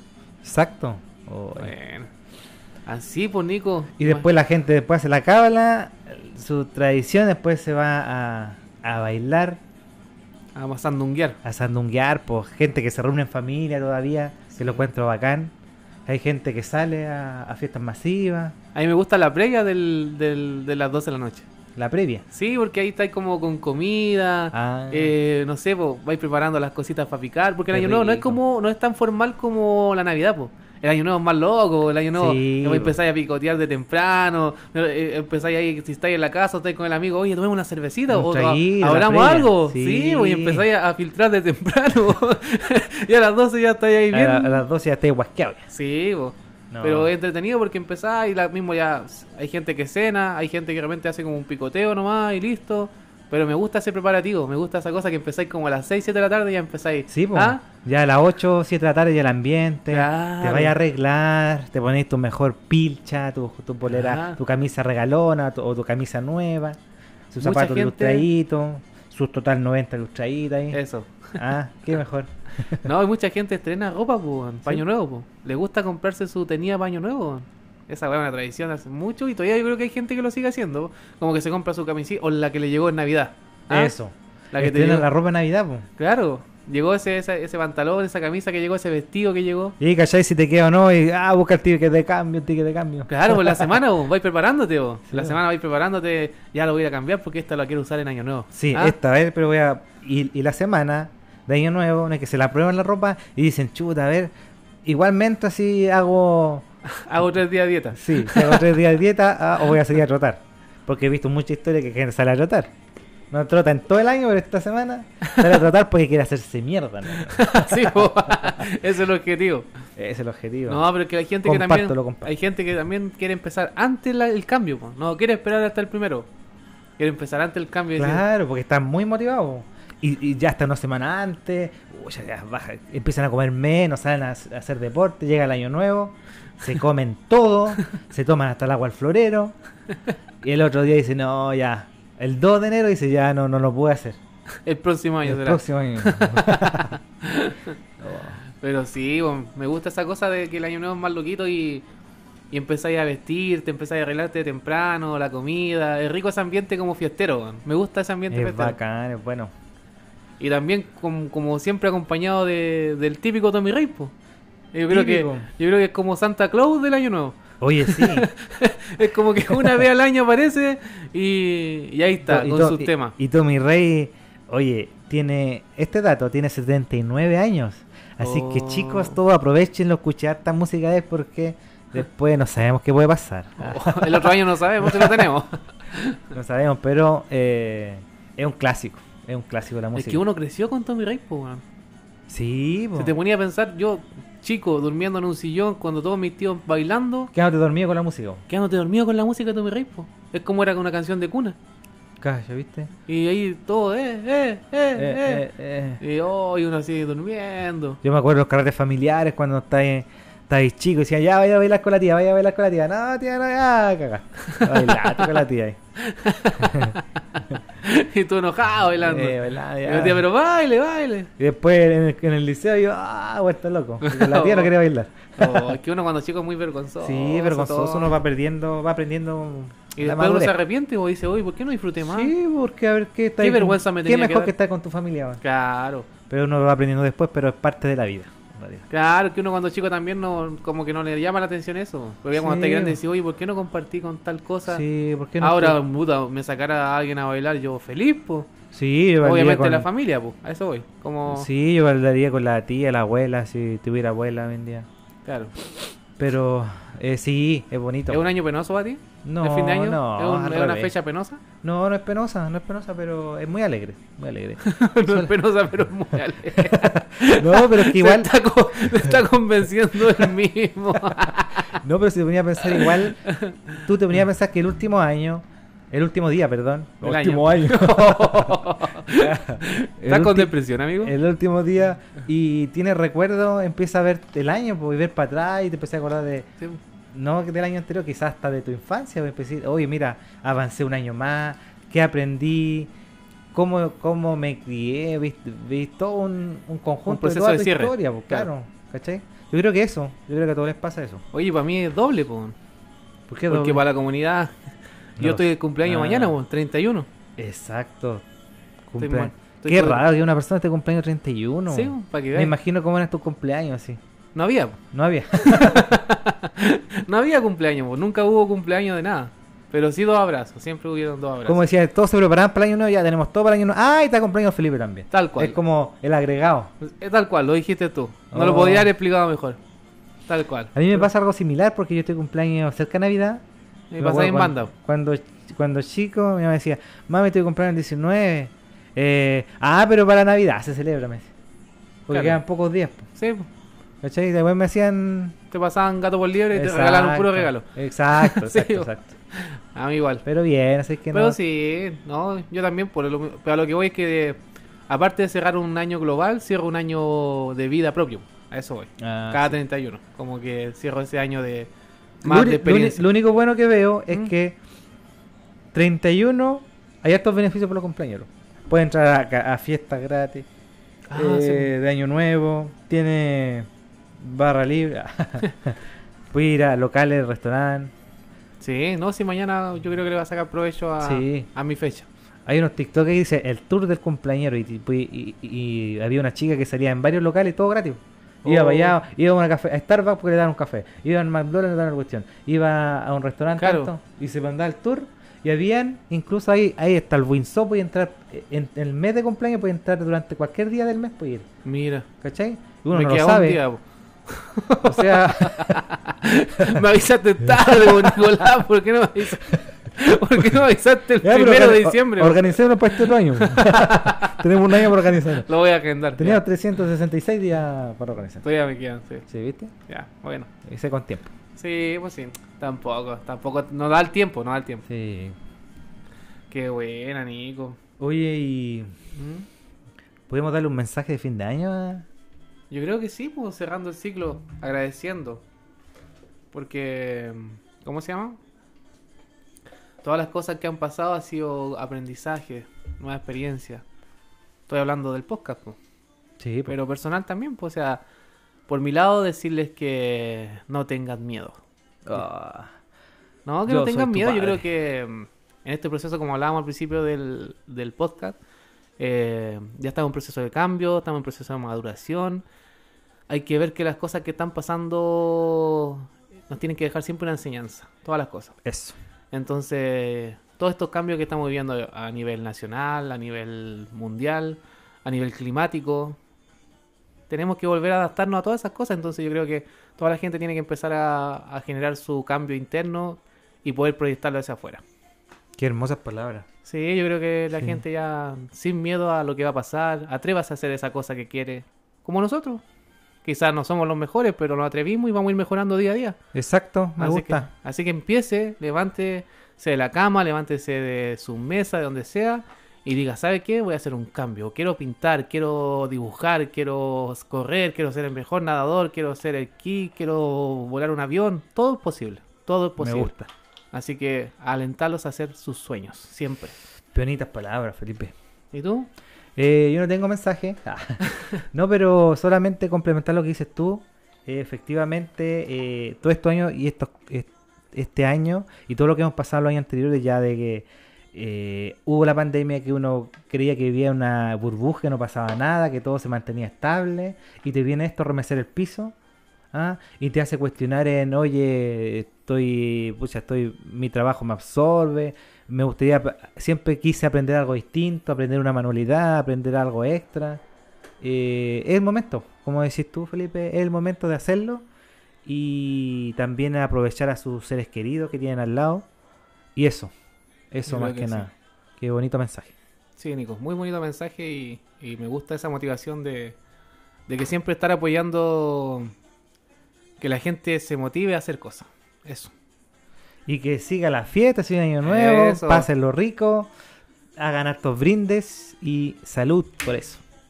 Exacto. Oh, eh. Bueno. Así, pues, Nico. Y después la gente después hace la cábala, su tradición después se va a, a bailar, Vamos a sandunguear. a sandunguear, por gente que se reúne en familia todavía, que lo encuentro bacán. Hay gente que sale a, a fiestas masivas, A mí me gusta la previa del, del- de las 12 de la noche. la previa. Sí, porque ahí estáis como con comida, Ah. eh, no sé, po, vais preparando las cositas para picar, porque el Qué año nuevo no es rico. como, no es tan formal como la Navidad, po. El año nuevo es más loco, el año nuevo Sí, eh, po. empezáis a picotear de temprano, eh, eh, empezáis ahí, si estáis en la casa, estáis con el amigo, oye, tomemos una cervecita, Un o traguito, la hablamos previa. algo, Sí. sí, po, y empezáis a, a filtrar de temprano, y a las 12 ya estáis ahí A, la- bien. a las 12 ya estoy guasqueado. ya. Sí, po. No. Pero es entretenido porque empezás y la mismo ya hay gente que cena, hay gente que realmente hace como un picoteo nomás y listo. Pero me gusta ese preparativo, me gusta esa cosa que empezáis como a las 6, 7 de la tarde y ya empezáis. Sí, pues. ¿Ah? Ya a las 8, 7 de la tarde ya el ambiente. Claro. Te vayas a arreglar, te pones tu mejor pilcha, tu, tu polera, Ajá. tu camisa regalona tu- o tu camisa nueva, sus Mucha zapatos gente- lustraditos, sus total 90 lustraditos ahí. Eso. Ah, qué mejor. No, hay mucha gente estrena ropa, po, en paño nuevo, po. Le gusta comprarse su tenía paño nuevo. Esa weá es una tradición hace mucho y todavía yo creo que hay gente que lo sigue haciendo. po. Como que se compra su camisita o la que le llegó en Navidad. ¿Ah? Eso. La que te Estrenan llegó. la ropa de Navidad, pues. Claro. Llegó ese, ese, ese pantalón, esa camisa que llegó, ese vestido que llegó. Y cachai si te queda o no, y ah, busca el ticket de cambio, el ticket de cambio. Claro, por la semana vos vais preparándote vos. Sí, pues. la vos. semana vais preparándote, ya lo voy a ir a cambiar porque esta la quiero usar en año nuevo. Sí, ¿Ah? esta vez, pero voy a. Y, y la semana de Año Nuevo, en el que se la prueban la ropa y dicen, chuta, a ver, igualmente así hago. hago tres días de dieta. Sí, si hago tres días de dieta ah, o voy a salir a trotar. Porque he visto mucha historia que gente sale a trotar. No trota en todo el año, pero esta semana sale a trotar porque quiere hacerse mierda. ¿no? sí, vos. ese es el objetivo. Ese es el objetivo. No, pero que hay gente Comparto, que también lo comparto. hay gente que también quiere empezar antes la- el cambio, po. no quiere esperar hasta el primero. Quiere empezar antes el cambio. y decir, claro, porque están muy motivados. Y, y ya hasta una semana antes, uy, ya- ya baja, empiezan a comer menos, salen a, a hacer deporte, llega el año nuevo, se comen todo, se toman hasta el agua al florero. Y el otro día dice, no, ya. El 2 de enero dice, ya no, no lo pude hacer. El próximo año el será. próximo año. Pero sí, bo, me gusta esa cosa de que el año nuevo es más loquito y, y empezáis a vestirte, empezáis a arreglarte temprano, la comida. Es rico ese ambiente como fiestero, bo. me gusta ese ambiente es fiestero. bacán, es bueno. Y también, com- como siempre, acompañado de- del típico Tommy Rey, po. Yo creo, que, Típico. yo creo que es como Santa Claus del año nuevo. Oye, sí. Es como que una vez al año aparece y, y ahí está, Y con to- sus y- temas. Y Tommy Rey, oye, tiene este dato, tiene 79 años. Así que Oh. chicos, todos aprovechenlo, escuchar esta música es porque después no sabemos qué puede pasar. Oh, el otro año no sabemos si lo tenemos. No sabemos, pero eh, es un clásico. Es un clásico de la es música. que uno creció con Tommy Rey, po, weón. Sí, po. Se te ponía a pensar, yo, chico, durmiendo en un sillón, cuando todos mis tíos bailando, Quédate dormido con la música. po. quedándote dormido con la música de Tommy Rey, po. Es como era con una canción de cuna. Cacha, ¿viste? Y ahí todo, eh, eh, eh, eh. Eh, eh, eh. Y hoy uno así durmiendo. Yo me acuerdo los carretes familiares cuando estáis, estáis chicos y decían, ya vaya a bailar con la tía, vaya a bailar con la tía. No, tía, no, ya, cagá. Bailate con la tía ahí. y tú enojado bailando. Eh, bailá, y ya. yo decía, pero baile, baile. Y después en el, en el liceo yo, ah, vuelta loco. Y con la tía no quería bailar. Oh, es que uno cuando chico es muy vergonzoso. Sí, vergonzoso, todo. uno va perdiendo, va aprendiendo Y la después uno se madurez. arrepiente y dice, oye, ¿por qué no disfruté más? Sí, porque a ver qué está Qué ahí con- vergüenza me qué tenía que mejor dar. que, estar con tu familia. weón. Claro. Pero uno lo va aprendiendo después, pero es parte de la vida. en realidad. Claro, que uno cuando chico también no, como que no le llama la atención eso. Porque cuando Sí. estás grande decís, oye, ¿por qué no compartí con tal cosa? Sí, porque no Ahora, puta, me sacara a alguien a bailar, yo feliz, pues. Sí, yo bailaría Obviamente con- la familia, pues. A eso voy. Como, Sí, yo bailaría con la tía, la abuela, si tuviera abuela hoy en día. claro. Pero eh, sí, es bonito. ¿Es un año penoso para ti? No, ¿El fin de año? no, ¿Es, un- al es una revés. fecha penosa? No, no es penosa, no es penosa, pero es muy alegre, muy alegre. no es penosa, pero es muy alegre. No, pero es que igual, Se está, co- se está convenciendo el mismo. no, pero si te ponía a pensar igual, tú te ponías a pensar que el último año, el último día, perdón, El Último año, ¿Estás El con ulti- depresión, amigo? el último día y tienes recuerdo, empieza a ver el año, pues, y ver para atrás y te empiezas a acordar de, Sí. no que del año anterior, quizás hasta de tu infancia, o decir, oye, mira, avancé un año más, qué aprendí, cómo, cómo me crié, viste, vi todo un, un conjunto proceso toda de tu cierre. historia, pues, Claro. claro. ¿cachai? Yo creo que eso, yo creo que a todos les pasa eso. Oye, para mí es doble, po. ¿Por qué Porque doble? para la comunidad. No. Yo estoy de cumpleaños Ah. mañana, po, 31. Exacto. Estoy Cumplea- mal. Estoy Qué con- raro que una persona esté cumpleaños 31. Sí, po, para que me veas. imagino cómo eran tus cumpleaños así. No había, po. No había. no había cumpleaños, po. nunca hubo cumpleaños de nada. Pero sí dos abrazos, siempre hubieron dos abrazos. Como decía, todos se preparaban para el año nuevo, ya tenemos todo para el año nuevo. Ah, y está cumpleaños Felipe también. Tal cual. Es como el agregado. Es tal cual, lo dijiste tú. No lo Oh. podía haber explicado mejor. Tal cual. A mí me pasa algo similar porque yo estoy cumpleaños cerca de Navidad. Me Me pasaba acuerdo en cuando- banda. po. Cuando, cuando chico, mi mamá decía, mami, estoy cumpleaños el 19. Eh, ah, pero para Navidad se celebra, me decía. Porque Claro. quedan pocos días, po, Sí, po. ¿cachai? Y después me hacían... te pasaban gato por liebre y te regalaron puro regalo. Exacto, Sí, exacto, po. exacto. A mí igual. Pero bien, así que Pero no... sí, no, yo también, por lo, pero a lo que voy es que de- aparte de cerrar un año global, cierro un año de vida propio. A eso voy. Ah, Cada sí. 31. Como que cierro ese año de Lo más de uni- lo uni- experiencia. Lo único bueno que veo es Mm. que 31 hay hartos beneficios por los cumpleaños. Puede entrar a ca- a, fiestas gratis, Ah, eh, sí, pues. de año nuevo, tiene barra libre. Puede ir a locales, restaurantes. Sí, no, si mañana yo creo que le va a sacar provecho a, Sí. a mi fecha. Hay unos TikTok que dice el tour del cumpleañero y, tipo- y- y- y había una chica que salía en varios locales, todo gratis. Iba Oh. para allá, iba a, una café, a Starbucks porque le daban un café, iba a McDonald's le daban una cuestión, iba a un restaurante Claro. tanto, y se mandaba el tour y habían, incluso ahí, ahí está el Winsor, puede entrar, eh, en, en el mes de cumpleaños puede entrar durante cualquier día del mes, puede ir, Mira, ¿cachai? Y uno me no queda lo un sabe, día. po. o sea, Me avisaste tarde, po, Nicolás, ¿por qué no me avisaste? ¿Por qué no me avisaste el ya, pero primero de organi- diciembre? po? Organicémonos para este otro año. Tenemos un año para organizarnos. Lo voy a agendar. Teníamos ya. 366 días para organizar. Todavía me quedan, sí. ¿Sí, viste? Ya, bueno. Hice con tiempo. Sí, pues sí. Tampoco, tampoco. No da el tiempo, no da el tiempo. Sí. Qué buena, Nico. Oye, ¿y Mm. podemos darle un mensaje de fin de año? a- Yo creo que sí, pues cerrando el ciclo, agradeciendo. Porque, ¿cómo se llama? Todas las cosas que han pasado ha sido aprendizaje, nueva experiencia. Estoy hablando del podcast, pues. Sí, pero... pero personal también, pues, o sea, por mi lado decirles que no tengan miedo. Ah. No, que Yo no tengan soy tu miedo. Yo padre. creo que mm, en este proceso, como hablábamos al principio del, del podcast, eh, ya estamos en un proceso de cambio, estamos en un proceso de maduración. Hay que ver que las cosas que están pasando nos tienen que dejar siempre una enseñanza, todas las cosas. Eso. Entonces, todos estos cambios que estamos viviendo a nivel nacional, a nivel mundial, a nivel climático, tenemos que volver a adaptarnos a todas esas cosas. Entonces, yo creo que toda la gente tiene que empezar a, a generar su cambio interno y poder proyectarlo hacia afuera. Qué hermosas palabras. Sí, yo creo que la Sí. gente ya, sin miedo a lo que va a pasar, atrévase a hacer esa cosa que quiere, como nosotros. Quizás no somos los mejores, pero nos atrevimos y vamos a ir mejorando día a día. Exacto, me así gusta. Que, así que empiece, levántese de la cama, levántese de su mesa, de donde sea, y diga, ¿sabe qué? Voy a hacer un cambio. Quiero pintar, quiero dibujar, quiero correr, quiero ser el mejor nadador, quiero ser el ki, quiero volar un avión. Todo es posible, todo es Me posible. gusta. Así que alentarlos a hacer sus sueños, siempre. Bonitas palabras, Felipe. ¿Y tú? Eh, yo no tengo mensaje. Ah. no, pero solamente complementar lo que dices tú. Eh, efectivamente, eh, todo este año y estos, es- este año y todo lo que hemos pasado los años anteriores, ya de que eh, hubo la pandemia que uno creía que vivía en una burbuja, que no pasaba nada, que todo se mantenía estable, y te viene esto a remecer el piso. ¿ah? Y te hace cuestionar en, oye, estoy, pucha, estoy, mi trabajo me absorbe, me gustaría, siempre quise aprender algo distinto, aprender una manualidad, aprender algo extra. Eh, es el momento, como decís tú, Felipe, es el momento de hacerlo y también aprovechar a sus seres queridos que tienen al lado. Y eso, eso Yo más creo que, que sí. nada. Qué bonito mensaje. Sí, Nico, muy bonito mensaje y, y me gusta esa motivación de, de que siempre estar apoyando que la gente se motive a hacer cosas. Eso. Y que siga la fiesta, siga el año nuevo, Eso. pásenlo rico, hagan hartos brindes y salud por eso.